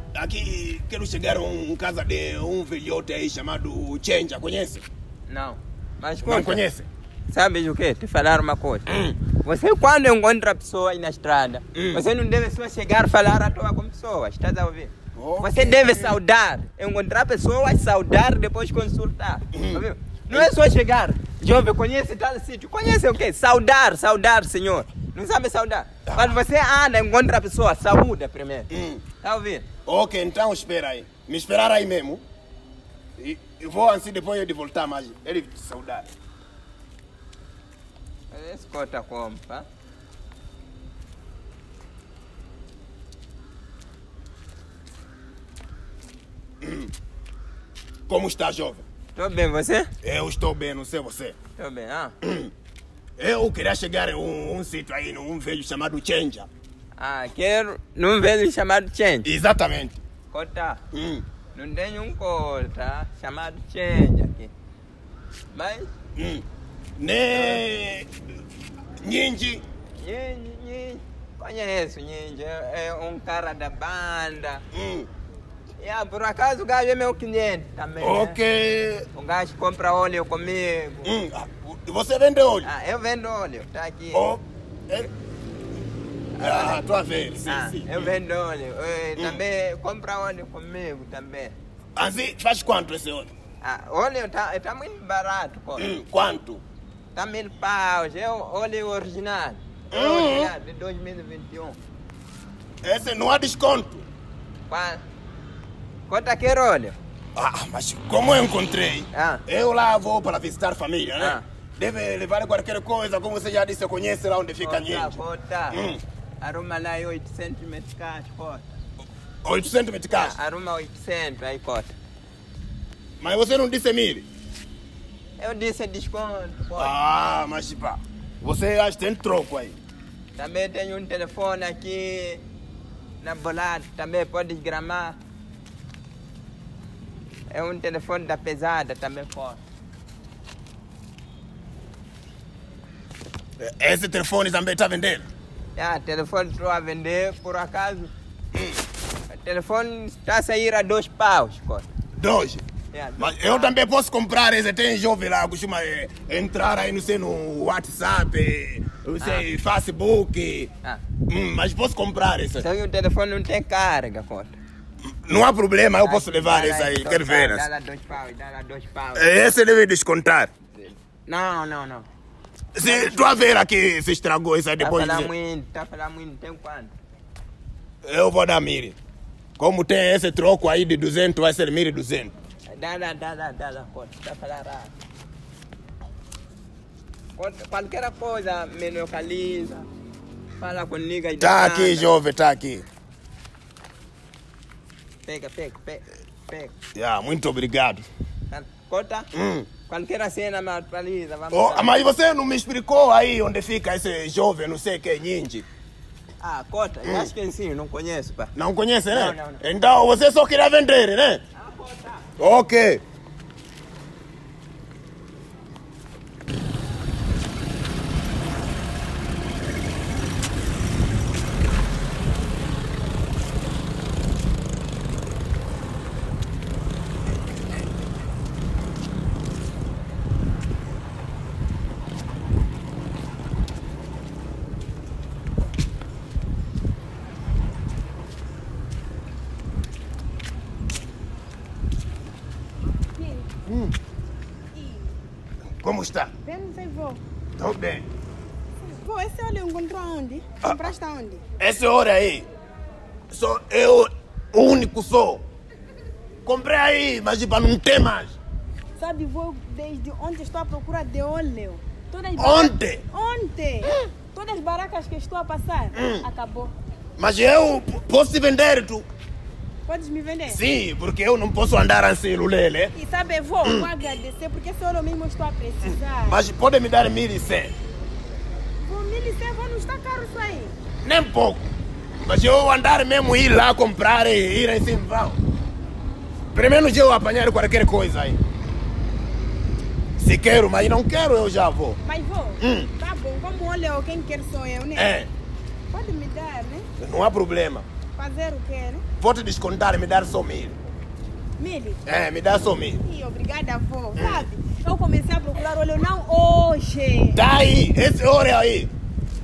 Ah, aqui quero chegar a um casa de um velhote aí chamado Chenja, conhece? não. Mas Não conta, conhece? sabe o que? Te falar uma coisa. Você quando encontra pessoas aí na estrada, Hum. você não deve só chegar e falar à toa com pessoas, estás a ouvir? Ok. Você deve saudar, encontrar pessoas, saudar, depois consultar. Hum. Ouviu? Não é só chegar, jovem, conhece tal sítio. Conhece o quê? Saudar, saudar, senhor. Não sabe saudar. Quando você anda, encontra a pessoa, saúda primeiro. Hum. Tá ouvindo? Ok, então espera aí. Me esperar aí mesmo. E eu vou assim depois de voltar, mas ele te saudar. Escuta como, tá? Como está, jovem? Tô bem, você? Eu estou bem, não sei você. Tô bem, ah. Eu queria chegar em um, um sítio aí, num velho chamado Chenja. Ah, quero num velho chamado Change. Exatamente. Cota, Hum. não tem um cota chamado Change aqui. Mas, Hum. Ne... Ninji. Nhinji, conheço Nhinji, é, é um cara da banda. Hum. E, ah, por acaso o gajo é meu cliente também. né? Ok. O gajo compra óleo comigo. Hum. Ah, Você vende óleo? Ah, eu vendo óleo, tá aqui. Oh. É... Ah, tô a ver. Sim, ah, sim. eu vendo óleo. Eh, Hum. Também compra óleo comigo também. Assim, faz quanto esse óleo? Ah, óleo tá, tá muito barato, pô. Hum. Quanto? Tá mil paus, é o óleo original. É Hum. original de 2021. Esse não há desconto. Qua- Quanto é que era óleo? Ah, mas como eu encontrei, Ah. eu lá vou para visitar família, né? Ah. Deve levar qualquer coisa, como você já disse, eu conheço lá onde fica Cota, Ninja. cota. Hum. Arruma lá em 800 meticais, cota. 800 meticais. Ah, arruma 800 aí, cota. Mas você não disse mil. Eu disse desconto, cota. Ah, mas pá, você acha que tem troco aí. Também tenho um telefone aqui na bolada, também pode gramar. É um telefone da pesada, também pode. Esse telefone também está vendendo. Ah, telefone estou a vender, por acaso. O telefone está a sair a dois paus, cota. Dois. Yeah, dois Mas eu também posso comprar esse. Tem jovem lá, costuma eh, entrar aí, não sei, no WhatsApp, eh, não sei, Facebook. Ah, Hum, mas posso comprar esse. só que o telefone não tem carga, cota. Não há problema, eu posso levar esse aí. Quero ver. Dá lá dois paus, dá lá dois paus. Esse deve descontar. Não, não, não. Se tu a ver aqui se estragou isso aí Tá depois. falando de- muito, tá falando muito, tem quanto? Eu vou dar mil. Como tem esse troco aí de 200, vai ser 1.200. Dá, dá, dá, dá, dá, dá, cota. Tá falando. Conta- Qualquer coisa me localiza. Fala comigo aí. Tá aqui, jovem, tá aqui. Pega, pega, pega. Pega. Yeah, muito obrigado. Conta? Hum. Qualquer cena me atualiza. Vamos Oh, mas você não me explicou aí onde fica esse jovem, não sei que, Ninji. Ah, conta. Eu acho que sim, não conheço, pá. Não conhece, né? Não, não, não. Então você só queria vender, né? Ah, conta. Ok. Como está? Bem, não sei, vou. Tô bem. Vou, esse óleo encontrou aonde? Ah. Compraste aonde? Essa hora aí, sou eu o único sou. Comprei aí, mas tipo, não tem mais. Sabe, vou desde ontem estou à procura de óleo. Todas as Ontem? Ontem! Todas as barracas que estou a passar, acabou. Mas eu posso vender, tu? Podes me vender? Sim, porque eu não posso andar assim, Lulele. E sabe, vou, vou agradecer porque esse óleo mesmo eu estou a precisar. Mas pode me dar 1.100. Vou me licença, vou não está caro isso aí. Nem pouco. Mas eu andar mesmo, ir lá comprar e ir assim, vão. Pelo menos eu apanhar qualquer coisa aí. Se quero, mas não quero, eu já vou. Mas vou. Hum. Tá bom, como óleo, quem quer sou eu, né? É, Pode me dar, né? não há problema. Fazer o quê, né? Vou te descontar, me dar só mil. Mili. É, me dá só mil. Ih, obrigada, avó. Sabe? Eu comecei a procurar óleo não hoje. Tá aí, esse óleo aí.